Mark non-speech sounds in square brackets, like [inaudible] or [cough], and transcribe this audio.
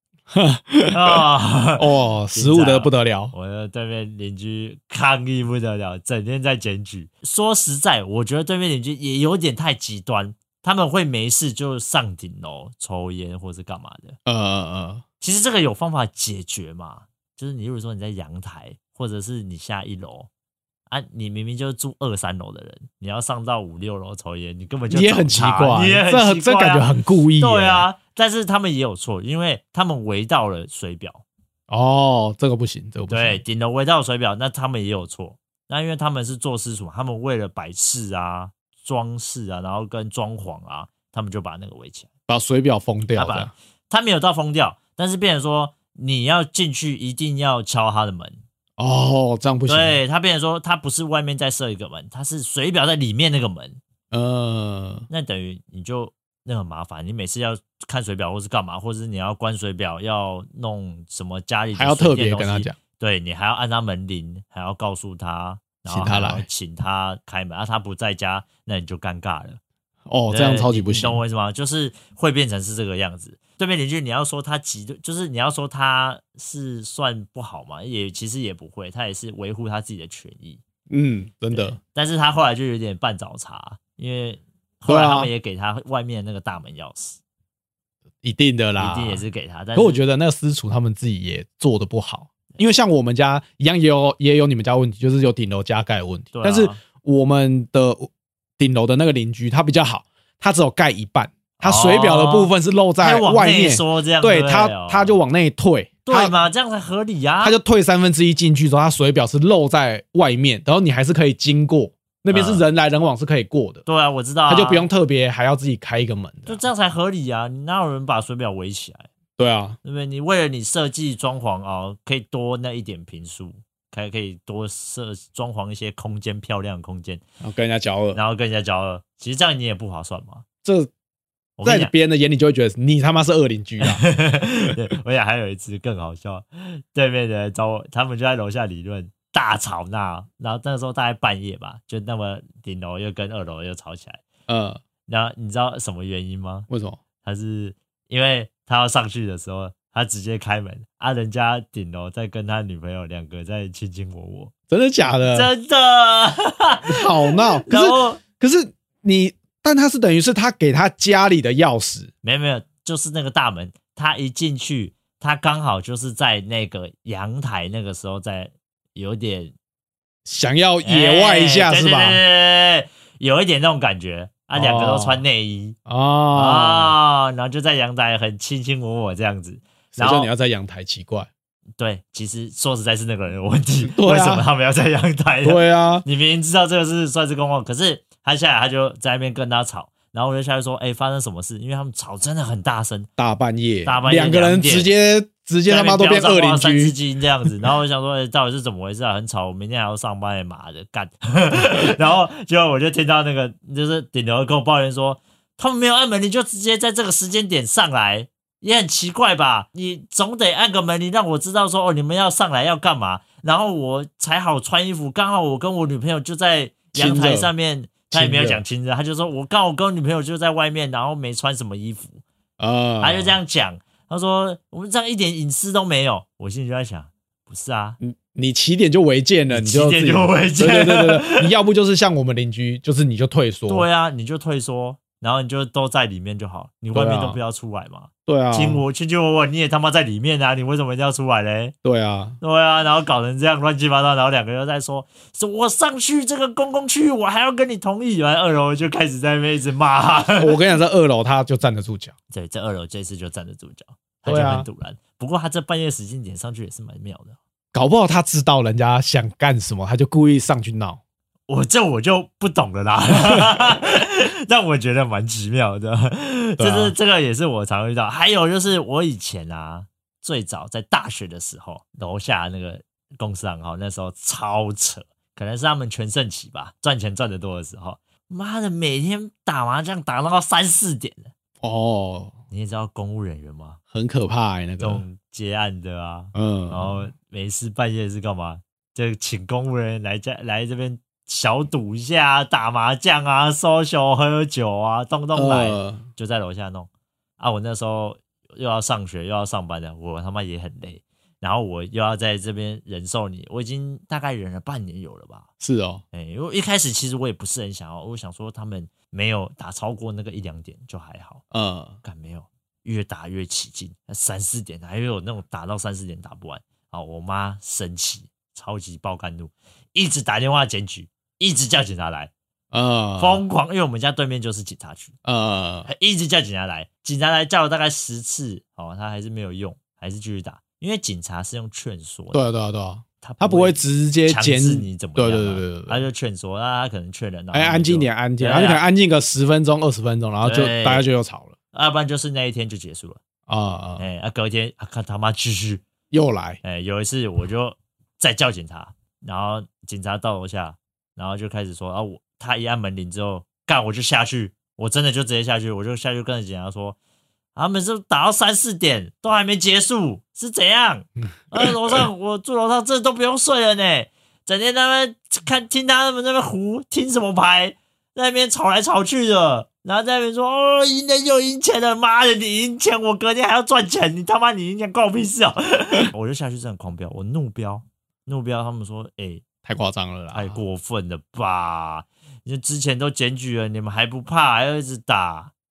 啊。 [laughs] 哦，现食物在啊的不得 [laughs] 了，我的对面邻居抗议不得了，整天在检举。说实在，我觉得对面邻居也有点太极端，他们会没事就上顶楼抽烟或是干嘛的。呃呃其实这个有方法解决嘛，就是你如果说你在阳台，或者是你下一楼啊，你明明就是住二三楼的人，你要上到五六楼抽烟，你根本就你也很找奇茬怪，你也很这很奇这怪感觉啊很故意。对，啊。但是他们也有错，因为他们围到了水表，哦，这个不行，这个不行。对，顶楼围到水表，那他们也有错。那因为他们是做私厨，他们为了摆饰啊、装饰啊，然后跟装潢啊，他们就把那个围起来。把水表封掉他把这样他没有到封掉，但是变成说你要进去一定要敲他的门。哦，这样不行。对他变成说他不是外面再设一个门，他是水表在里面那个门，呃，那等于你就那很麻烦。你每次要看水表或是干嘛，或者是你要关水表，要弄什么家里的还要水特电别东跟他西，讲，对你还要按他门铃，还要告诉他，然后请他还要来请他开门。啊，他不在家，那你就尴尬了。哦，对这样超级你不你行懂。我意思吗？就是会变成是这个样子。对面邻居，你要说他急，就是你要说他是算不好嘛，也其实也不会，他也是维护他自己的权益。嗯，真的，但是他后来就有点半找茬，因为后来对啊他们也给他外面那个大门钥匙，一定的啦，一定也。是给他。但可我得觉得那个私厨他们自己也做的不好，因为像我们家一样，也有也有你们家问题，就是有顶楼加盖的问题对啊。但是我们的顶楼的那个邻居他比较好，他只有盖一半，他水表的部分是露在哦往外内面，说这样，对不哦他他就往内退，对他嘛，这样才合理呀、啊。他就退三分之一进去之后，他水表是露在外面，然后你还是可以经过，那边是人来人往是可以过的，对啊，我知道、啊，他就不用特别还要自己开一个门的就这样才合理啊！你哪有人把水表围起来？对啊，对不对？你为了你设计装潢啊，可以多那一点平数，还可以多设装潢一些空间，漂亮的空间，然后跟人家交恶，然后跟人家交恶，其实这样你也不划算嘛。这我跟在你讲，别人的眼里就会觉得你他妈是恶邻 [laughs] 居啊！对我想还有一次更好笑，对面的人找我，他们就在楼下理论，大吵闹，然后那时候大概半夜吧，就那么顶楼又跟二楼又吵起来，呃，然后你知道什么原因吗？为什么？他是因为他要上去的时候，他直接开门啊，人家顶楼在跟他女朋友两个在卿卿我我，真的假的？ [laughs] 真的。好闹！ [laughs] 然嗯可是后可是你，但他是等于是他给他家里的钥匙没有没有，就是那个大门，他一进去，他刚好就是在那个阳台，那个时候在有点想要野外一下哎是吧对对？对对对有一点那种感觉啊，两个都哦穿内衣哦，啊、然后就在阳台很卿卿我我这样子。谁然后叫你要在阳台？奇怪，对，其实说实在是那个人的问题，对啊为什么他们要在阳台？对啊，你明明知道这个是算是公共，可是他下来他就在那边跟他吵，然后我就下去说：“哎、发生什么事？”因为他们吵真的很大声，大半夜，大半夜两个人两点直接直接他妈都变恶邻三字居，经这样子。然后我想说，哎、到底是怎么回事啊？很吵，我明天还要上班、欸，妈的，干！ [laughs] 然后结果我就听到那个就是顶流跟我抱怨说，他们没有按门铃，就直接在这个时间点上来，也很奇怪吧？你总得按个门铃让我知道说，哦，你们要上来要干嘛，然后我才好穿衣服。刚好我跟我女朋友就在阳亲台热上面。他也没有亲热讲亲热，他就说：“我刚好我跟我女朋友就在外面，然后没穿什么衣服，啊，他就这样讲，他说我们这样一点隐私都没有。我心里就在想，不是啊，你你起点就违建了，你就起点自己就违建对对对对对， [laughs] 你要不就是像我们邻居，就是你就退缩，对啊，你就退缩，然后你就都在里面就好，你外面对啊都不要出来嘛。对啊，亲我亲亲我我，你也他妈在里面啊，你为什么一定要出来嘞？对啊，对啊，然后搞成这样乱七八糟，然后两个又在说，说我上去这个公共区域，我还要跟你同意，完二楼就开始在那边一直骂。 [laughs] 我跟你讲，在二楼他就站得住脚，对，在二楼这次就站得住脚，他就对啊很堵然。不过他这半夜时间点上去也是蛮妙的。搞不好他知道人家想干什么，他就故意上去闹。我这我就不懂了啦， [laughs] 但我觉得蛮奇妙的， [laughs] 这是、这个也是我常遇到。还有就是我以前啊，最早在大学的时候，楼下那个公司行号那时候超扯，可能是他们全盛期吧，赚钱赚得多的时候，妈的每天打麻将打到三四点了哦，你也知道公务人员嘛，很可怕、欸、那这个，种接案的啊，然嗯，后没事半夜是干嘛？就请公务人员来家来这边小赌一下、啊，打麻将啊，social 喝酒啊，动动来、呃，就在楼下弄。啊，我那时候又要上学又要上班的，我他妈也很累，然后我又要在这边忍受你，我已经大概忍了半年有了吧。是哦，哎、因为一开始其实我也不是很想要，我想说他们没有打超过那个一两点就还好，呃，干没有，越打越起劲，三四点还有那种打到三四点打不完啊！我妈生气，超级爆肝怒，一直打电话检举，一直叫警察来，呃，疯狂，因为我们家对面就是警察局，呃，一直叫警察来，警察来叫了大概十次，哦，他还是没有用，还是继续打，因为警察是用劝说的，对啊对啊对啊，他他不会直接强检制你怎么样对嘛，啊对对对对他对，就劝说，那他可能劝人，然后哎，你安静一就点，安静，对他就可能啊，安静个十分钟、二十分钟，然后就对大家就又吵了啊要不然就是那一天就结束了，啊啊，哎，啊，隔天啊，看他妈继续，又来，哎，有一次我就再叫警察，然后警察到楼下，然后就开始说啊，我他一按门铃之后，干我就下去，我真的就直接下去，我就下去跟着警察说，他们是打到三四点都还没结束，是怎样？呃，楼上我住楼上，这都不用睡了呢，整天在那边看听他们在那边胡听什么牌，在那边吵来吵去的。然后在那边说哦，赢了又赢钱了，妈的，你赢钱，我隔天还要赚钱，你他妈你赢钱关我屁事哦！我就下去真的狂飙，我怒飙，怒飙。他们说，哎、太夸张了啦，太过分了吧？你之前都检举了，你们还不怕，还要一直打？